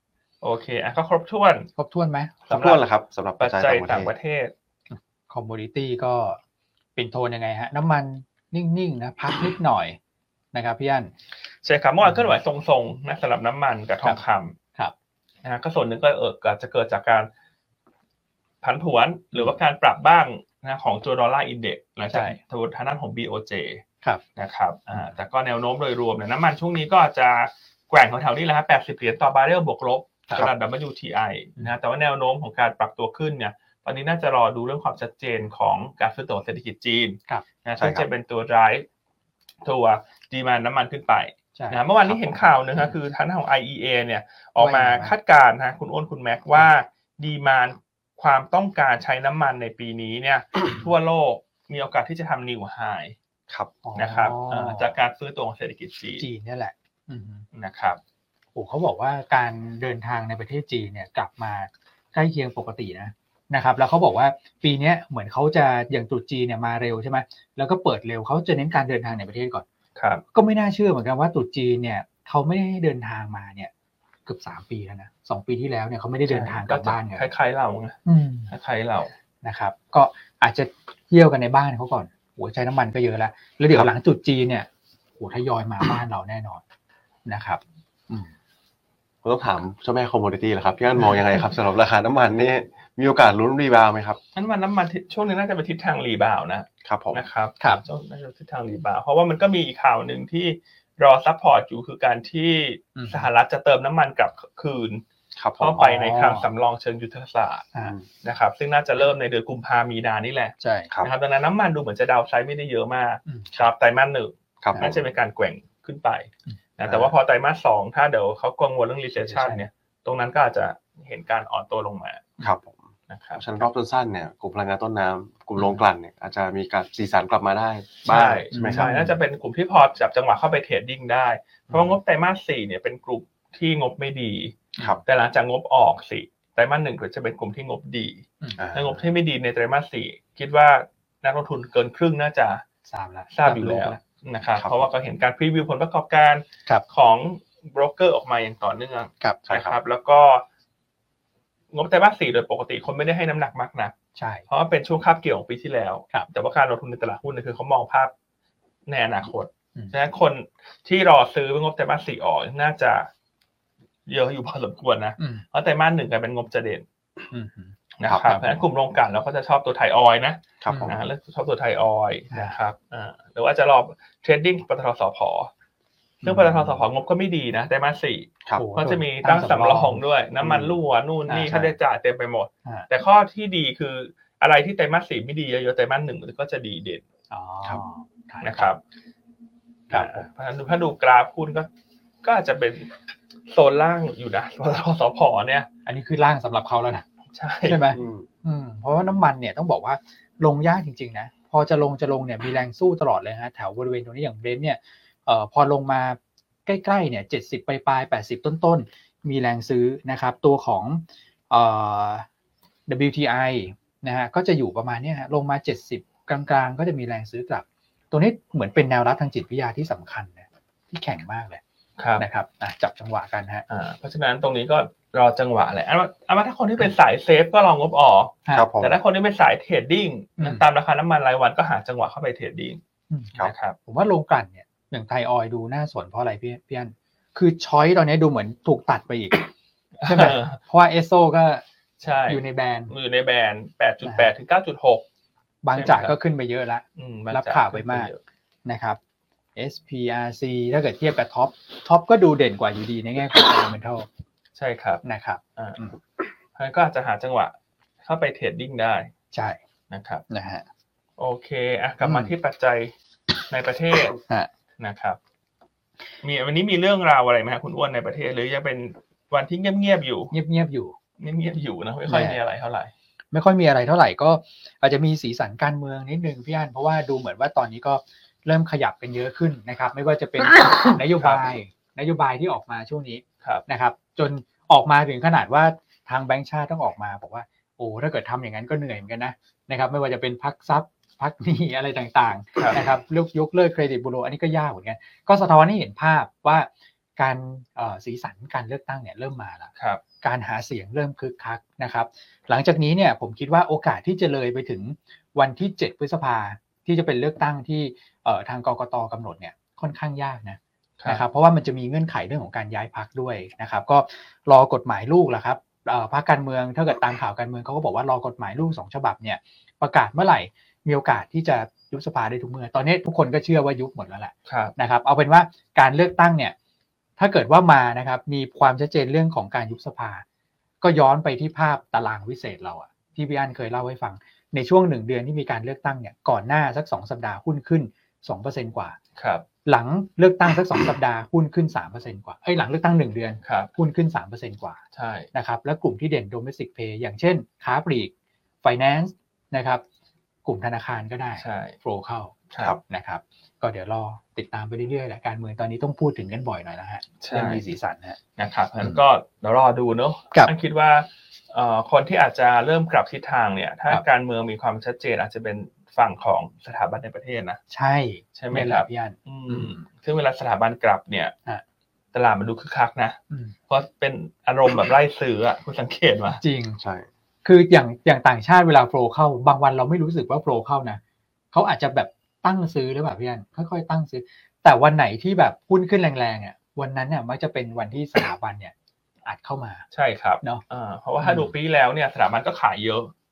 โอเคอ่ะก็ครบถ้วน ครบถ้วนไหม ครบถ้วนแล้วครับสำหรับปั ปั จ จ จั จั ย ย ต่า ต่าง ง ป ประ ระ เทศ เทศ คอมมูนิตี้ก็เป็นโทนยังไงฮะ น้ำมันนิ่งๆนะพักนิดหน่อยนะครับพี่อัน ใช่ครับเมื่อวานเคลื่อนไหวทรงๆนะสำหรับน้ำมันกับทองคำ ครับ นะฮะก็ส่วนหนึ่งก็เอออาจจะเกิดจากการผันผวนหรือว่าการปรับบ้างนะของตัวดอลลาร์อินเด็กซ์หลังจาก ใช่ ตัวทางด้านของ BOJ ครับ นะครับอ่าแต่ก็แนวโน้มโดยรวมเนี่ยน้ำมันช่วงนี้ก็จะแกว่งแถวๆนี้แหละฮะ80 เหรียญต่อบาร์เรลบวกลบ ครับ สำหรับ WTI นะฮะแต่ว่าแนวโน้มของการปรับตัวขึ้นเนี่ย ตอนนี้น่าจะรอดูเรื่องความชัดเจนของการฟื้นตัวของเศรษฐกิจจีน ครับ นะซึ่งจะเป็นตัว drive ตัวดีมานน้ำมันขึ้นไป ใช่ นะเมื่อวานนี้เห็นข่าวหนึงนะคือทางด้านของ IEA เนี่ยออกมา ว่ายังไงบ้าง คาดการณ์นะคุณอ้นคุณแม็กว่าดีมานความต้องการใช้น้ำมันในปีนี้เนี่ย ทั่วโลกมีโอกาสที่จะทำนิวไฮ ครับ นะครับ อ๋อ เอ่อจากการฟื้นตัวของเศรษฐกิจจีน จีนเนี่ยแหละ อืม นะครับ โอ้เขาบอกว่าการเดินทางในประเทศจีนเนี่ยกลับมาใกล้เคียงปกตินะนะครับ แล้วเขาบอกว่าปีเนี้ยเหมือนเขาจะอย่างตรุษจีนเนี่ยมาเร็วใช่ไหมแล้วก็เปิดเร็วเขาจะเน้นการเดินทางในประเทศก่อน ครับ ก็ไม่น่าเชื่อเหมือนกันว่าตรุษจีนเนี่ยเขาไม่ได้เดินทางมาเนี่ยเกือบสามปีแล้วนะสองปีที่แล้วเนี่ยเขาไม่ได้เดินทางกลับบ้านกัน คล้ายๆเราไง อืม คล้ายๆเรา นะครับก็อาจจะเที่ยวกันในบ้านเขาก่อนโหัวใช้น้ำมันก็เยอะแล้ว แล้วเดี๋ยวหลังจุดจีนเนี่ยโหทยอยมาบ้านเราแน่นอนนะครับอืม ผมต้องถามเจ้าแม่คอมมูนิตี้แหละครับพี่อันมองยังไงครับสำหรับราคาน้ำมันนี่มีโอกาสลุ้นรีบาวด์ไหมครับ นั้นวันน้ำมันที่ช่วงนี้น่าจะเป็นทิศทางรีบาวด์นะ ครับผม นะครับ ครับ เจ้าน่าจะทิศทางรีบาวด์เพราะว่ามันก็มีอีกข่าวหนึ่งที่รอซัพพอร์ตอยู่คือการที่สหรัฐจะเติมน้ำมันกลับคืน ครับผ เข้าม ไปในคลังสำรองเชิงยุทธศาสตร์ อ่า นะครับซึ่งน่าจะเริ่มในเดือนกุมภามีนานี่แหละ ใช่ ครับ นะครับดังนั้นน้ำมันดูเหมือนจะดาวไซด์ไม่ได้เยอะมาก อืม ครับไตรมาสหนึ่ง ครับผม น่าจะเป็นการแกว่งขึ้นไป อืม นะแต่ว่าพอไตรมาสสองถ้าเดี๋ยวเขากังวลเรื่อง recession ใช่ เนี่ยตรงนั้นก็อาจจะเห็นการอ่อนตัวลงมา ครับผม นะครับ ชั้นรอบสั้นๆเนี่ยกลุ่มพลังงานต้นน้ำกลุ่มโรงกลั่นเนี่ยอาจจะมีการสีสันกลับมาได้บ้างใช่ไหมครับ ใช่น่าจะเป็นกลุ่มที่พอจับจังหวะเข้าไปเทรดดิ้งได้ เพราะว่างบไตรมาสสี่เนี่ยเป็นกลุ่มที่งบไม่ดี ครับ แต่หลังจากงบออกสิไตรมาสหนึ่งก็จะเป็นกลุ่มที่งบดี อ่า ถ้างบที่ไม่ดีในไตรมาสสี่คิดว่านักลงทุนเกินครึ่งน่าจะ ทราบแล้ว ทราบอยู่แล้วนะครับ ครับ เพราะว่าก็เห็นการพรีวิวผลประกอบการ ครับ ของโบรกเกอร์ออกมาอย่างต่อเนื่อง ครับ ใช่ นะ ค ค รั รับ บ แล้วก็งบไตรมาสสี่โดยปกติคนไม่ได้ให้น้ำหนักมากนะ ใช่ เพราะว่าเป็นช่วงคาบเกี่ยวของปีที่แล้ว ครับ แต่ว่าการลงทุนในตลาดหุ้นเนี่ยคือเขามองภาพในอนาคต อืม ฉะนั้นคนที่รอซื้องบไตรมาสสี่ออกน่าจะเยอะอยู่พอสมควรนะ อืม เพราะไตรมาสหนึ่งกลายเป็นงบจะเด่น อืม นะครับ ครับ เพราะฉะนั้นกลุ่มโรงกลั่นเราก็จะชอบตัวไทยออยล์นะครับ ผม นะเลือกชอบตัวไทยออยล์นะครับอ่าหรือว่าจะรอบเทรดดิ้งปตทสพซึ่งปตทสพงบก็ไม่ดีนะไตรมาสสี่ ครับ ก็จะมีตั้งสำรองด้วย น้ำมัน อืม รั่วนู่นนี่ อ่าใช่ ค่าใช้จ่ายเต็มไปหมด อ่า แต่ข้อที่ดีคืออะไรที่ไตรมาสสี่ไม่ดีเยอะๆไตรมาสหนึ่งก็จะดีเด่น อ๋อ ครับ นะครับ ครับ อ่าเพราะฉะนั้นถ้าดูกราฟหุ้นก็ ก็อาจจะเป็นโซนล่างอยู่นะปตทสพเนี่ย อันนี้คือร่างสำหรับเขาแล้วนะ ใช่ ใช่ไหม อืม อืมเพราะว่าน้ำมันเนี่ยต้องบอกว่าลงยากจริง ๆ นะ พอจะลงจะลงเนี่ยมีแรงสู้ตลอดเลยฮะแถวบริเวณตรงนี้อย่างเบรนท์เนี่ยเอ่อพอลงมาใกล้ๆเนี่ยเจ็ดสิบปลายๆแปดสิบต้นๆ มีแรงซื้อนะครับ ตัวของเอ่อ WTI นะฮะก็จะอยู่ประมาณเนี้ยฮะลงมา 70 กลางๆ ก็จะมีแรงซื้อกลับ ตัวนี้เหมือนเป็นแนวรับทางจิตวิทยาที่สำคัญนะที่แข็งมากเลย ครับ นะครับอ่ะจับจังหวะกันฮะ อ่าเพราะฉะนั้นตรงนี้ก็รอจังหวะแหละอันว่าอันว่าถ้าคนที่เป็นสายเซฟก็ลองงบออก ครับผม แต่ถ้าคนที่เป็นสายเทรดดิ้ง อืม ตามราคาน้ำมันรายวันก็หาจังหวะเข้าไปเทรดดิ้ง อืม ครับ นะครับ ผมว่าโรงกลั่นเนี่ยอย่างไทยออยล์ดูน่าสนเพราะอะไรพี่พี่อันคือช้อยตอนนี้ดูเหมือนถูกตัดไปอีก ใช่ไหม เออ เพราะว่าเอสโซก็ ใช่ อยู่ในแบรนด์ อยู่ในแบรนด์ 8.8 ถึง 9.6 บางจาก ใช่ไหมครั ก็ บ ขึ้นไปเยอะแล้ว อืมมัน รับ จะ ข่าวไปมาก เยอะ นะครับ SPRC ถ้าเกิดเทียบกับท็อปท็อปก็ดูเด่นกว่าอยู่ดีในแง่ ของ fundamental ใช่ครับ นะครับ อ่า อืม เพราะฉะนั้นก็อาจจะหาจังหวะเข้าไปเทรดดิ้งได้ ใช่ นะครับ นะฮะ โอเคอ่ะกลับมา อืม ที่ปัจจัยในประเทศ ฮะ นะครับ มีวันนี้มีเรื่องราวอะไรไหมครับคุณอ้วนในประเทศ หรือยังเป็นวันที่เงียบๆอยู่ เงียบๆอยู่ เงียบๆอยู่นะไม่ค่อยมีอะไรเท่าไหร่ ไม่ค่อยมีอะไรเท่าไหร่ก็อาจจะมีสีสันการเมืองนิดนึงพี่อันเพราะว่าดูเหมือนว่าตอนนี้ก็เริ่มขยับกันเยอะขึ้นนะครับ ไม่ว่าจะเป็น นโยบายนโยบายที่ออกมาช่วงนี้ ครับ นะครับ จนออกมาถึงขนาดว่าทางแบงค์ชาติต้องออกมาบอกว่าโอ้ถ้าเกิดทำอย่างนั้นก็เหนื่อยเหมือนกันนะนะครับ ไม่ว่าจะเป็นพักทรัพย์พักหนี้อะไรต่างๆ ครับ นะครับยกยกเลิกเครดิตบูโรอันนี้ก็ยากเหมือนกันก็สะท้อนให้เห็นภาพว่า การเอ่อสีสันการเลือกตั้งเนี่ยเริ่มมาแล้ว ครับ การหาเสียงเริ่มคึกคักนะครับ หลังจากนี้เนี่ยผมคิดว่าโอกาสที่จะเลยไปถึงวันที่ 7 พฤษภาที่จะเป็นเลือกตั้งที่เอ่อทางกกตกำหนดเนี่ยค่อนข้างยากนะนะครับเพราะว่ามันจะมีเงื่อนไขเรื่องของการย้ายพักด้วยนะครับ ก็รอกฎหมายลูกแหละครับเอ่อพรรคการเมืองถ้าเกิดตามข่าวการเมืองเขาก็บอกว่ารอกฎหมายลูกสองฉบับเนี่ยประกาศเมื่อไหร่มีโอกาสที่จะยุบสภาได้ทุกเมื่อตอนนี้ทุกคนก็เชื่อว่ายุบหมดแล้วแหละ ครับ นะครับเอาเป็นว่าการเลือกตั้งเนี่ยถ้าเกิดว่ามานะครับมีความชัดเจนเรื่องของการยุบสภา ก็ย้อนไปที่ภาพตารางวิเศษเราอะที่พี่อันเคยเล่าให้ฟัง ในช่วงหนึ่งเดือนที่มีการเลือกตั้งเนี่ยก่อนหน้าสัก 2 สัปดาห์หุ้นขึ้น 2%กว่า ครับ หลังเลือกตั้งสัก 2 สัปดาห์หุ้นขึ้น 3%กว่าเอ้ยหลังเลือกตั้ง 1 เดือน ครับ หุ้นขึ้น 3%กว่า ใช่ นะครับและกลุ่มที่เด่น domestic pay อย่างเช่น ค้าปลีก finance นะครับกลุ่มธนาคารก็ได้ ใช่ โฟลเข้า ครับ นะครับก็เดี๋ยวรอติดตามไปเรื่อยๆแหละการเมืองตอนนี้ต้องพูดถึงกันบ่อยหน่อยนะฮะ ใช่ เรื่องมีสีสันนะฮะ นะครับงั้นก็เดี๋ยวรอดูเนอะ ครับ ท่านคิดว่าเอ่อคนที่อาจจะเริ่มกลับทิศทางเนี่ย ถ้า ครับ การเมืองมีความชัดเจนอาจจะเป็นฝั่งของสถาบันในประเทศนะ ใช่ ใช่ไหม แห ครั ละ บ พี่อัน อืมซึ่งเวลาสถาบันกลับเนี่ย ฮะ ตลาดมันดูคึกคักนะ อืม เพราะเป็นอารมณ์แบบไล่ซื้ออะคุณสังเกตไหม จริง ใช่ คืออย่างอย่างต่างชาติเวลาโฟลเข้า บางวันเราไม่รู้สึกว่าโฟลเข้านะเขาอาจจะแบบตั้งซื้อหรือเปล่าพี่อันค่อยๆตั้งซื้อ แต่วันไหนที่แบบหุ้นขึ้นแรงๆอ่ะวันนั้นเนี่ยมักจะเป็นวันที่ส ถาบันเนี่ยอัดเข้ามา ใช่ครับ เนอะ อ่าเพราะว่าถ้าดูปีที่แล้วเนี่ยสถาบันก็ขายเยอะ